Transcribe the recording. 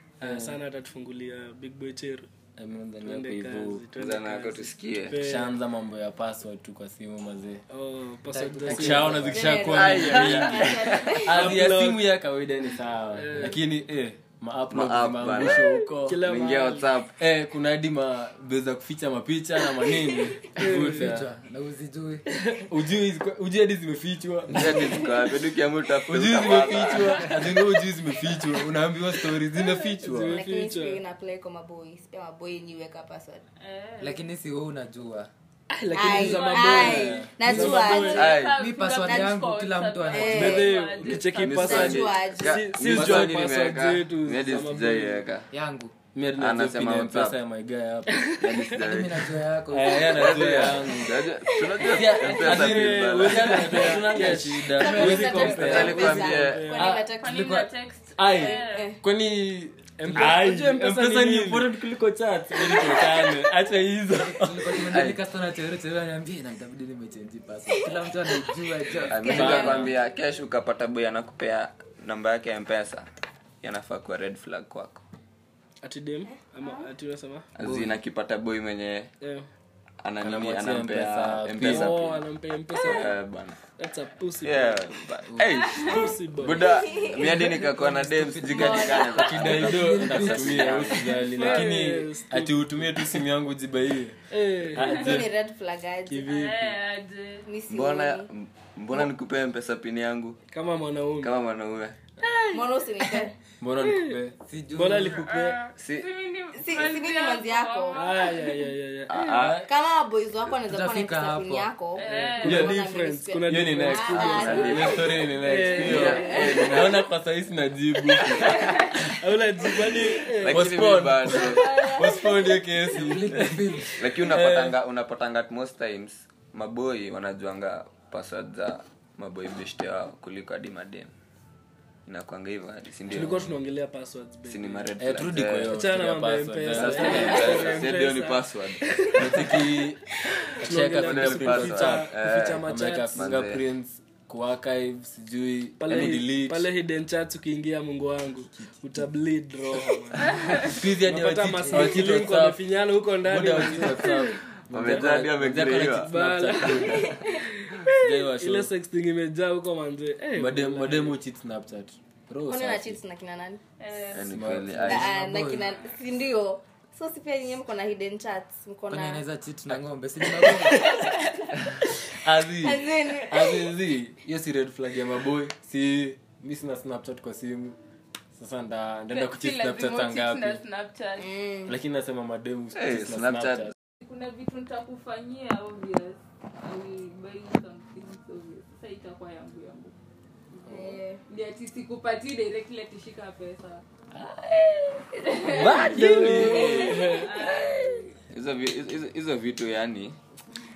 Eh, sana atatufungulia big boy cheru Mimi nadhani hapo Tuende hivyo. kazi, tuende zana yako kazi. tusikie Tupe- Shaanza mambo ya password tu kwa simu mazee. Oh, password the same. Ukishaona zikishakuwa mingi mingi. Hadi ya simu ya kawaida ni sawa. Lakini eh ma-upload Ma-up, zimeangushwa huko. Kila ingia whatsapp Eh, kuna hadi ma beweza kuficha mapicha na manini Kuficha. na uzijui Ujui ujui hadi zimefichwa. Njia disco hapo dukiamua tutafuta ujui zimefichwa azinga ujui zimefichwa unaambiwa stori zimefichwa lakini siku hiyo inaplay kwa maboi pia maboi nyiweka password lakini si wewe unajua Ai, ai, najua aje. Ai, mi password That's yangu for- kila mtu ana Eh, Bedhe, ukicheki password, Najua aje. si- si Mimi ujua sasa password nimeweka. zetu Mimi hadi za sijaiweka. yangu Anasema WhatsApp. pesa ya maigaa hapa Mimi hadi sijaiweka. mimi najua yako Eh, yeye anajua yangu Unajua- tunajua M-Pesa Lakini, pia bala. huwezi anajua, tunanga shida huwezi compare. Ai, kwani Unajua M-Pesa ni mpesa ni nini? important kuliko chat Ili tuachane. acha hizo Ah, Amesha kwambia kesho ukapata boy anakupea namba yake ya mpesa yanafaa kuwa red flag kwako atidem ama ati unasema azina akipata boy mwenye Eh. ana nini Anampatia anampea M-Pesa mpesa Oh, pin. anampea mpesa Eh, bana that's a pussy Yeah, boy. but- hey, Pussy boy. buda mi hadi nikakuwa na dem sijukanikana kidaido nitakutumia usijali lakini Yes. ati utumie tu simu yangu jibaie Eh, hizo ni red flag aje mi mbona sioni mbona nikupee mpesa pini yangu kama mwanaume kama mwanaume mbona usinipe mbona nikupe mbona alikupea si Si- si mimi ni manzi yako Aya, ya, ya, ya. ah, kama boys wako wanaweza kuwa na Tutafika pesa pini hapo. yako kuna mbona difference mimi kuna hiyo ni difference next Ah, Hiyo story ni next. Hiyo. naona kwa saisi najibu Hauna jibu, yaani, eh, lakini mi Postpone. bado postpone hiyo kesi lakini unapatanga unapatanga at most times maboi wanajuanga password za maboi beshte wao kuliko hadi madem inakwanga hivyo hadi tulikuwa sindio tunaongelea passwords babe. Eh, turudi kwa hiyo Achana na story ya mambo ya password. Eh, M-Pesa. Sasa sindio ni Pesa. password tiki- cheka Tunaongelea fingerprint password. picha, eh, Eh, kuficha ameweka machats fingerprints, kuarchive, sijui, pale, yani delete. pale hidden chats ukiingia mungu wangu utableed roho man. Siku hizi hadi Unapata hawachiti- masaa hawachiti link WhatsApp. wamefinyana huko ndani Muda hawachiti WhatsApp. Wamejaa hadi wamegrayiwa. Wamejaa kwa hadi Snapchat. Sijai wa show. ile sexting imejaa huko manze Eh, Madem- mademu cheat Snapchat. Roho mbona na safi. cheats na kina nani Eh, Yaani kweli, ai. Na- na kina si ndio so si pia nyinyi mko na hidden chats mko Kwani na anaweza cheat na ng'ombe si ni magombe? Azi. And then- Azi, zi. hiyo si red flag ya maboy si mi sina snapchat kwa simu sasa nda- ndaenda kuchit Ah, snapchat angapi Mm. lakini nasema mademu Eh, kuchit na Snapchat. Snapchat. kuna vitu nitakufanyia obvious I will buy you something so obvious. sasa itakuwa yangu yangu Eh, Ni ati sikupatii directly atishika pesa Ah, Hizo vi- hizo- hizo vitu yani